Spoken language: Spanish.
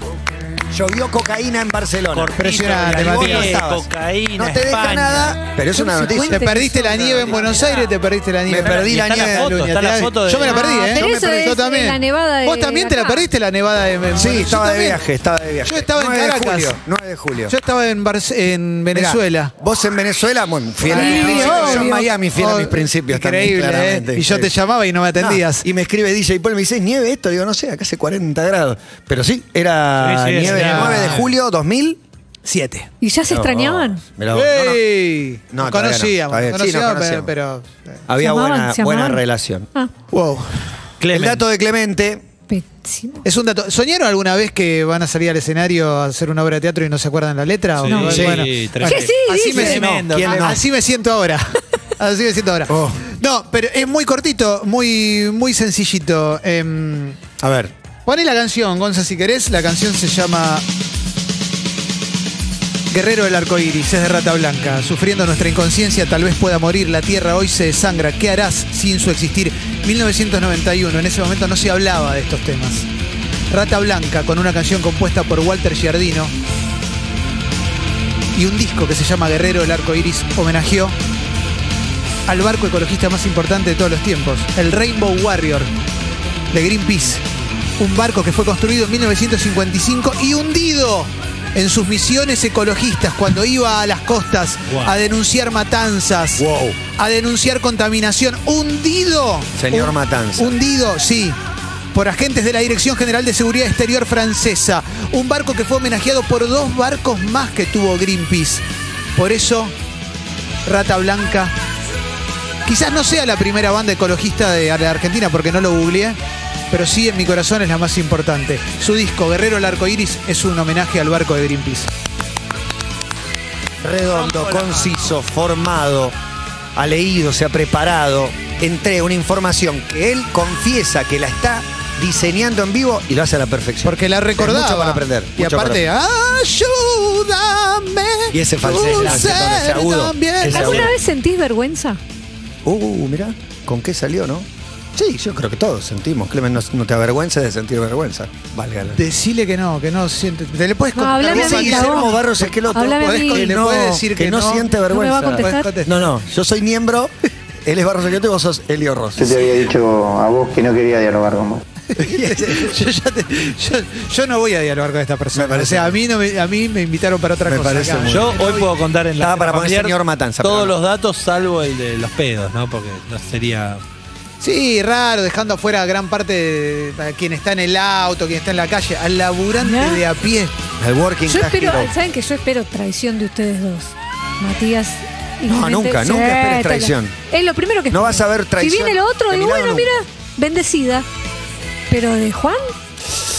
Llovió cocaína en Barcelona. Impresionante, Y vos no Matías. estabas. Cocaína, No te deja España. nada, pero es una noticia. Te perdiste la nieve en Buenos Aires, te perdiste la nieve. Me perdí Y la está nieve de la foto, Cataluña, está la te la- foto de... Yo me la perdí, Ah, ¿eh? pero Yo me eso perdí, yo es de también. la nevada de Vos también te la acá. perdiste la nevada de en- Sí, yo estaba de también. viaje, estaba de viaje. Yo estaba en 9 de julio, Caracas. 9 de julio. Yo estaba en, Barce- en Mirá, Venezuela. Ah, vos en Venezuela, bueno, fiel a Sí, mis principios. Yo en obvio. Miami, fiel a mis principios Increíble, también, claramente. ¿eh? Y yo te llamaba y no me atendías. No, y me escribe DJ Paul, me dice, ¿es nieve esto? Digo, no sé, acá hace 40 grados. Pero sí, era Sí, sí, es nieve el nieve. 9 de julio 2007. ¿Y ya se extrañaban? Mirá vos, no, no. ¡Ey! No, Nos todavía no, conocíamos, todavía- nos sí, nos conocíamos, conocíamos. pero... eh. pero- Había ¿Se amaban? buena, ¿Se buena amaban? relación. Ah, Wow. El dato de Clemente, pésimo. Es un dato. ¿Soñaron alguna vez que van a salir al escenario a hacer una obra de teatro y no se acuerdan la letra? Sí, no, sí, tremendo. Que sí, así, dice. me, Tremendo, ¿quién ¿quién no? no? así me siento ahora. Así me siento ahora. Oh. No, pero es muy cortito, muy, muy sencillito. Em, a ver, Poné la canción, Gonza, si querés. La canción se llama Guerrero del Arcoíris, es de Rata Blanca. Sufriendo nuestra inconsciencia, tal vez pueda morir. La tierra hoy se desangra. ¿Qué harás sin su existir? 1991. En ese momento no se hablaba de estos temas. Rata Blanca, con una canción compuesta por Walter Giardino. Y un disco que se llama Guerrero del Arcoíris homenajeó al barco ecologista más importante de todos los tiempos, el Rainbow Warrior de Greenpeace. Un barco que fue construido en 1955 y hundido en sus misiones ecologistas cuando iba a las costas Wow. a denunciar matanzas, Wow. a denunciar contaminación. Hundido. Señor Matanza. Hundido, sí. Por agentes de la Dirección General de Seguridad Exterior francesa. Un barco que fue homenajeado por dos barcos más que tuvo Greenpeace. Por eso, Rata Blanca Quizás no sea la primera banda ecologista de la Argentina porque no lo googleé, pero sí en mi corazón es la más importante. Su disco, Guerrero el Arco Iris, es un homenaje al barco de Greenpeace. redondo, conciso, formado, ha leído, se ha preparado, entrega una información que él confiesa que la está diseñando en vivo y lo hace a la perfección. Porque la recordaba. Mucho para aprender, Y mucho aparte, ayúdame. Y ese falsete, tu ese tono, ese ser agudo, también". ese ¿Alguna vez sentís vergüenza? Uh, mirá, ¿con qué salió, no? Sí, yo creo que todos sentimos. Clemen, no, no te avergüences de sentir vergüenza. Válgala. Decile que no, que no siente. Te le puedes No, contar. hablame vos a mí, Guillermo la voz. Guillermo Barros Esqueloto. Hablame a podés mí. con- Que le no, puede decir que que no no. siente No me va vergüenza. a contestar. contestar. No, no, yo soy miembro, él es Barros Esqueloto y vos sos Elio Ross. Yo te había dicho a vos que no quería dialogar con vos. yo, ya te- yo- yo no voy a dialogar con esta persona. Me parece o sea, a mí, no me, a mí me invitaron para otra Me cosa. parece acá. muy Yo hoy puedo contar en la Estaba para cena poner señor Matanza, todos pero no. los datos salvo el de los pedos, ¿no? Porque no sería... Sí, raro, dejando afuera a gran parte de a quien está en el auto, quien está en la calle, al laburante Mirá. de a pie. El working Yo class espero, hero. saben que yo espero traición de ustedes dos. Matías y No, Clemente. nunca, Sí, nunca esperes te lo- traición. Es lo primero que No espero. vas a ver traición Si viene lo otro, de digo, mi lado bueno, nunca. mira, bendecida. Pero de Juan,